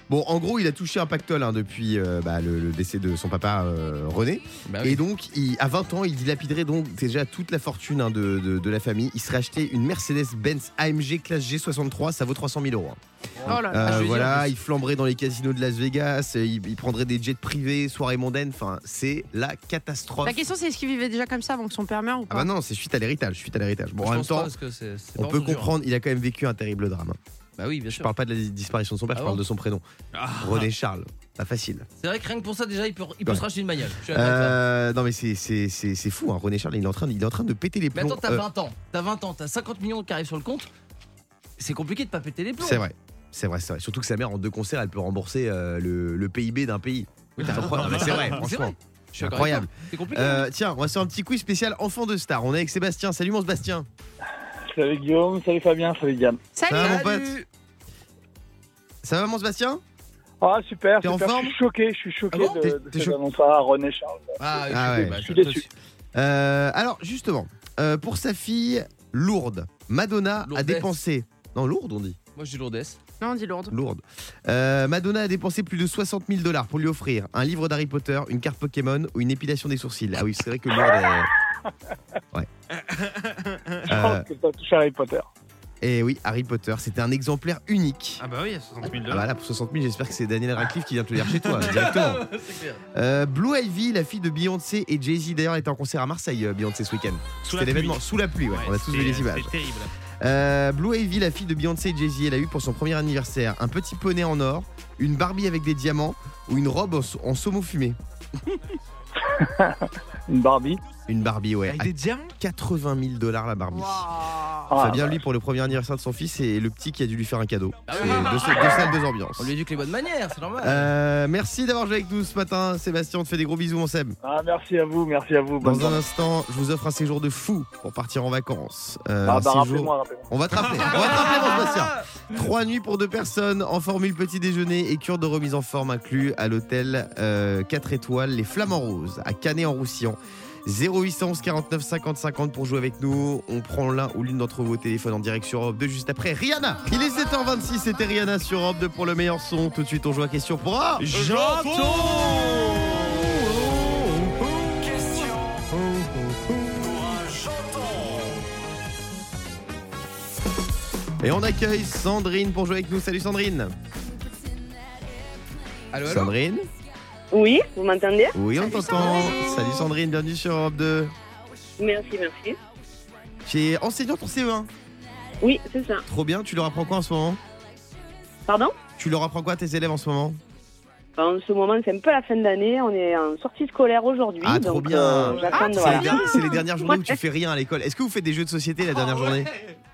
Bon, en gros, il a touché un pactole hein, depuis euh, bah, le, le décès de son papa euh, René. Bah Ah Et donc, il- à 20 ans, il dilapiderait donc déjà toute la fortune hein, de, de- de la famille. Il serait acheté une Mercedes-Benz AMG classe G63, ça vaut 300 000 euros. hein. Oh là Euh, là. Ah, je veux dire, en voilà, plus- il flamberait dans les casinos de Las Vegas, euh, il, il prendrait des jets privés, soirées mondaines, enfin, c'est la catastrophe. La question, c'est est-ce qu'il vivait déjà comme ça avant que son père meure ou Euh, Ah pas bah non, c'est suite à l'héritage, suite à l'héritage. Bon, Je en même pense pas, temps, parce que c'est- c'est on pas peut son genre. comprendre, il a quand même vécu un terrible drame. hein. Bah oui, bien Je sûr. parle pas de la disparition de son père, Ah je parle bon de son prénom. Ah. René Charles, pas facile. C'est vrai que rien que pour ça, déjà, il peut, il peut Ouais. se racheter une bagnole. Je suis d'accord avec ça. Euh, non mais c'est c'est- c'est- c'est fou, hein. René Charles, il est en train, il est en train de péter les Mais plombs. attends, t'as Euh, 20 ans. T'as 20 ans, t'as 50 millions qui arrivent sur le compte. C'est compliqué de pas péter les plombs. c'est vrai, c'est vrai, c'est vrai. Surtout que sa mère en deux concerts, elle peut rembourser euh, le, le PIB d'un pays. C'est incroyable. Non, mais c'est vrai, Ah, c'est franchement. vrai. Je suis d'accord Incroyable. avec toi. C'est compliqué. Euh, tiens, on va se faire un petit quiz spécial enfant de star. On est avec Sébastien. Salut mon Sébastien. Salut Guillaume, salut Fabien, salut Diane. Salut ça va, mon pote Ça va mon Sébastien Ah super, T'es en super. forme je suis choqué, je suis choqué Ah bon de, T'es- de t'es cette choqué annonce à René Charles. Ah, je Ah suis- ouais. bah, Je suis je- déçu. Euh, Alors justement, euh, pour sa fille Lourde, Madonna a Lourdesse. dépensé. Non, Lourde on dit. Moi, je dis Lourdes. Non, on dit lourde. Lourde. Euh, Madonna a dépensé plus de 60 000 dollars pour lui offrir un livre d'Harry Potter, une carte Pokémon ou une épilation des sourcils. Ah oui, c'est vrai que Lourde. euh, Ouais. Je Euh, pense que t'as touché à Harry Potter. et Eh oui, Harry Potter, c'était un exemplaire unique. Ah bah oui, il y a 60 000 Ah bah dollars. là, pour 60 000, j'espère que c'est Daniel Radcliffe qui vient te le dire chez toi, directement. C'est clair. Euh, Blue Ivy, la fille de Beyoncé et Jay-Z, d'ailleurs, était en concert à Marseille, euh, Beyoncé, ce week-end. Sous la C'était l'événement pluie. sous la pluie, ouais. Ouais, on a tous vu c'était- les images. C'était terrible. Euh, Blue Ivy, la fille de Beyoncé et Jay-Z, elle a eu pour son premier anniversaire un petit poney en or, une Barbie avec des diamants ou une robe en, en saumon fumé. Une Barbie. Une Barbie, ouais. Avec À des diamants 80 000 dollars la Barbie. Waouh. Ah, Fabien, lui, pour le premier anniversaire de son fils, et le petit qui a dû lui faire un cadeau. Ah C'est oui. Deux, salles- deux salles, deux ambiances. On lui éduque les bonnes manières, c'est normal. Euh, merci d'avoir joué avec nous ce matin, Sébastien. On te fait des gros bisous, mon Seb. ah, merci à vous, merci à vous. Bonne Dans un euh, journée. instant, je vous offre un séjour de fou pour partir en vacances. Euh, Ah un bah séjour- rappelez-moi, rappelez-moi. On va te rappeler. On va te rappeler, mon Sébastien. Trois nuits pour deux personnes en formule petit déjeuner et cure de remise en forme inclus à l'hôtel 4 étoiles Les Flamants Roses à Canet-en-Roussillon. 0811 49 50 50 pour jouer avec nous. On prend l'un ou l'une d'entre vos téléphones en direct sur Europe 2 juste après Rihanna. Il est 7h26, c'était Rihanna sur Europe 2 pour le meilleur son. Tout de suite, on joue à question pour un. Et on accueille Sandrine pour jouer avec nous. Salut Sandrine. Allô, allô Sandrine Oui, vous m'entendez Oui, on Salut t'entend. Sandrine. Salut Sandrine, bienvenue sur Europe 2. Merci, merci. Tu es enseignante en E CE1. Oui, c'est ça. Trop bien, tu leur apprends quoi en ce moment Pardon Tu leur apprends quoi à tes élèves en ce moment En ce moment, c'est un peu la fin d'année. On est en sortie scolaire aujourd'hui. Ah, trop donc, bien. euh, j'attends de- C'est voilà. les, der- c'est les dernières journées où tu fais rien à l'école. Est-ce que vous faites des jeux de société la dernière journée